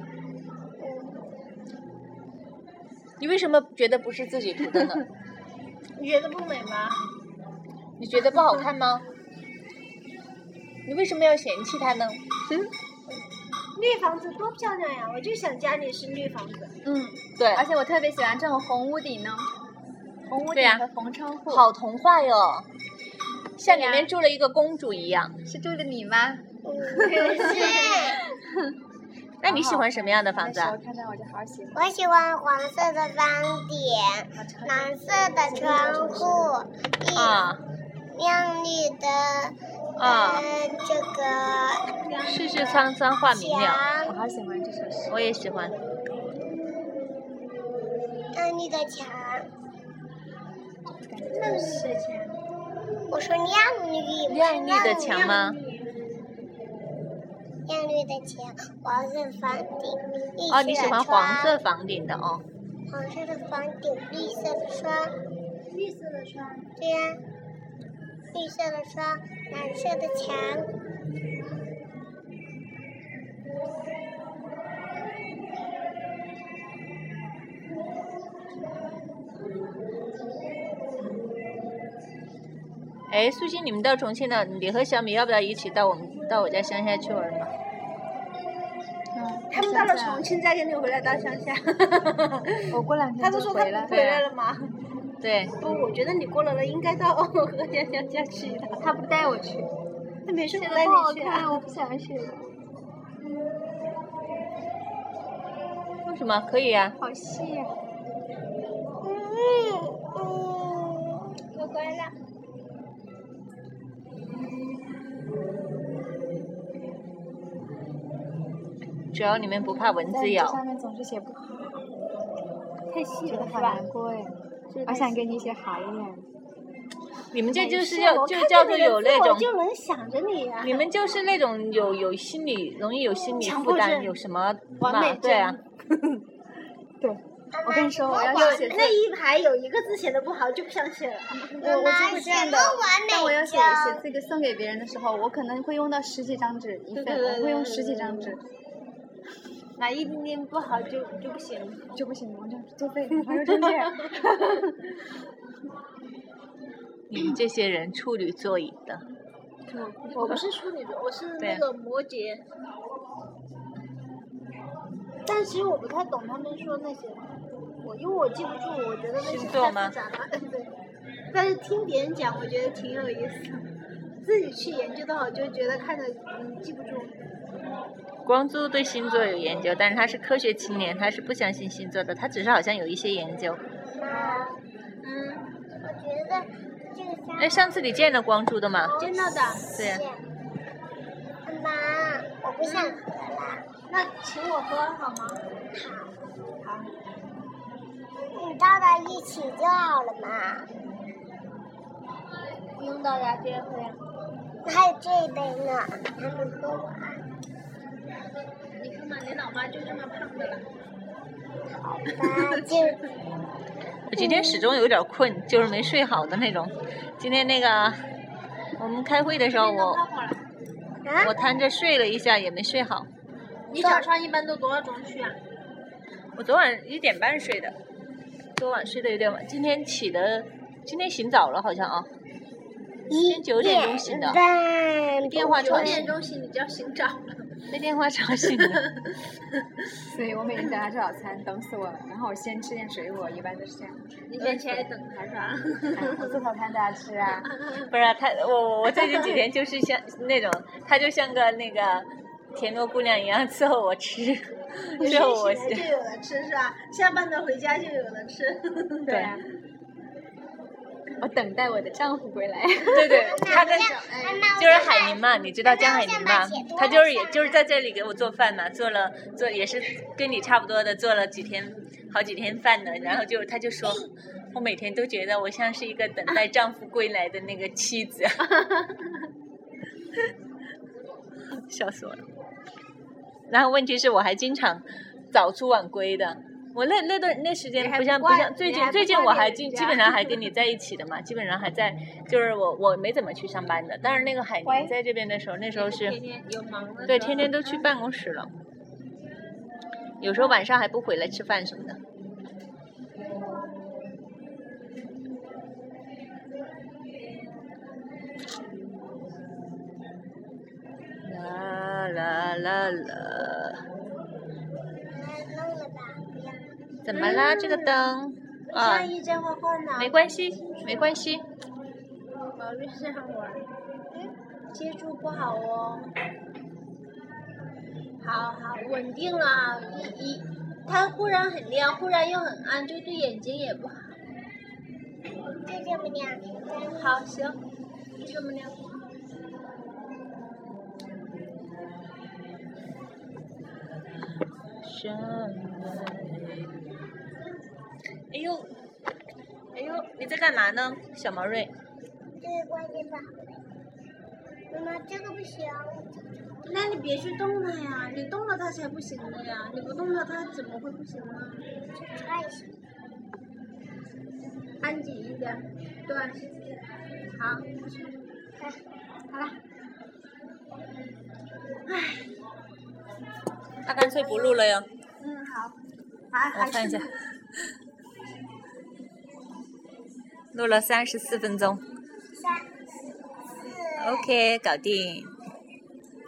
你为什么觉得不是自己涂的呢？你觉得不美吗？你觉得不好看吗？你为什么要嫌弃它呢？绿房子多漂亮呀！我就想家里是绿房子。嗯，对啊而且我特别喜欢这种红屋顶呢，红屋对顶呀和红窗户。好童话哟，像里对呀面住了一个公主一样。是住的你吗？那你喜欢什么样的房子那啊时候？看上我就好喜欢。我喜欢黄色的房顶，蓝色的窗户，啊一亮丽的啊！呃这个世事沧桑化明了，我墙，好喜欢这首诗。我也喜欢。呃亮丽的墙。嗯那是的钱。我说亮丽，不是亮丽的墙吗？亮丽的墙，黄色房顶，绿色的哦，你喜欢黄窗色房顶的哦。黄色的房顶，绿色的窗，绿色的窗，对呀、绿色的窗，蓝色的墙。哎，苏欣，你们到重庆了，你和小米要不要一起到我们到我家乡下去玩嘛？嗯，他们到了重庆再跟你回来到乡下。庆，我过两天他都就说他回来不对了。回来了吗？对，不，我觉得你过来了，应该到我和洋洋家去一趟。 他不带我去，他没事写不的带不好你去啊看，。我不想写了，为什么可以啊呀、好细啊呀、嗯我乖了。只要你们不怕蚊但子是这咬。上面总是写不好，太细了，好难过呀。我想给你写好一点的，你们这就是没事叫我就看叫到做你的有字那我种，就能想着你啊。你们就是那种有有心理容易有心理强负迫担，症有什么完嘛美对啊，我跟你说，我要有是写字，嗯那一排有一个字写的不好，就不想写了。我我是会这样的。当我要写写胶？字给送给别人的时候，我可能会用到十几张纸一份，对对对我会用对对十几对张对纸哪一点点不好就就不行了。就不行，我这样作废，我要出 去。你们这些人处女座椅的，嗯我不是处女座，我是对那个摩羯。但其实我不太懂他们说那些，我因为我记不住，我觉得那些星太座复吗杂了。 对，但是听别人讲，我觉得挺有意思的。自己去研究的话，我就觉得看着嗯记不住。光洙对星座有研究，但是他是科学青年，他是不相信星座的，他只是好像有一些研究。嗯，我觉得这个哎，上次你见了光洙的吗？真的的。对呀、妈妈，我不想喝了。那请我喝好吗？你倒到一起就好了嘛。不用到呀，别喝呀。还有这一杯呢，还没喝完。你看嘛，你老妈就这么胖的了。那就我今天始终有点困，就是没睡好的那种。今天那个我们开会的时候，今天都哦我胖过了。啊我，摊着睡了一下，也没睡好。你早上一般都多少钟去啊？我昨晚一点半睡的，昨晚睡得有点晚，今天起的，今天醒早了好像啊，一九点钟醒的半电话九吵点醒，钟醒，你就要醒早了。被电话吵醒 的。所以我每天早上吃早餐，等死我了。然后我先吃点水果，一般都是这样。你先起来等他 是吧？哎我做早餐大家吃啊。不是、啊、他，我我我最近几天就是像那种，他就像个那个田螺姑娘一样伺候我吃，你伺候我一醒来吃。就有了吃是吧？下班了回家就有了吃。对啊。我等待我的丈夫归来。对对，呃他跟妈妈就是我海宁嘛，你知道江海宁吧妈妈我想把解？脱他就是一下也就是在这里给我做饭嘛，做了做也是跟你差不多的，做了几天好几天饭呢。然后就他就说，我每天都觉得我像是一个等待丈夫归来的那个妻子，笑死我了。然后问题是我还经常早出晚归的。我那那段那时间你还不像不不惯像最你近还不最近惯我着还人基家基本上还跟你在一起的嘛，基本上还在就是我我没怎么去上班的，但是那个海宁喂在这边的时候，那时候是天天有忙的。对天天都去办公室了，有时候晚上还不回来吃饭什么的。啦啦啦啦！弄了吧，不要。怎么啦？这个灯啊嗯上，一在画画呢，没关系，没关系。毛就这样玩。嗯，接触不好哦。好好，稳定了，一一，它忽然很亮，忽然又很暗，就对眼睛也不好。就这么亮。好，行，就这么亮。哎呦，哎呦，你在干嘛呢，小毛瑞？这个关键吧。妈妈，这个不行。那你别去动它呀，你动了它才不行的呀，你不动它它怎么会不行呢？踹一下。安静一点，对，好，好了，那干脆不录了哟，嗯，好，还我还看一是下，录了三十四分钟三、四， ，OK，搞定。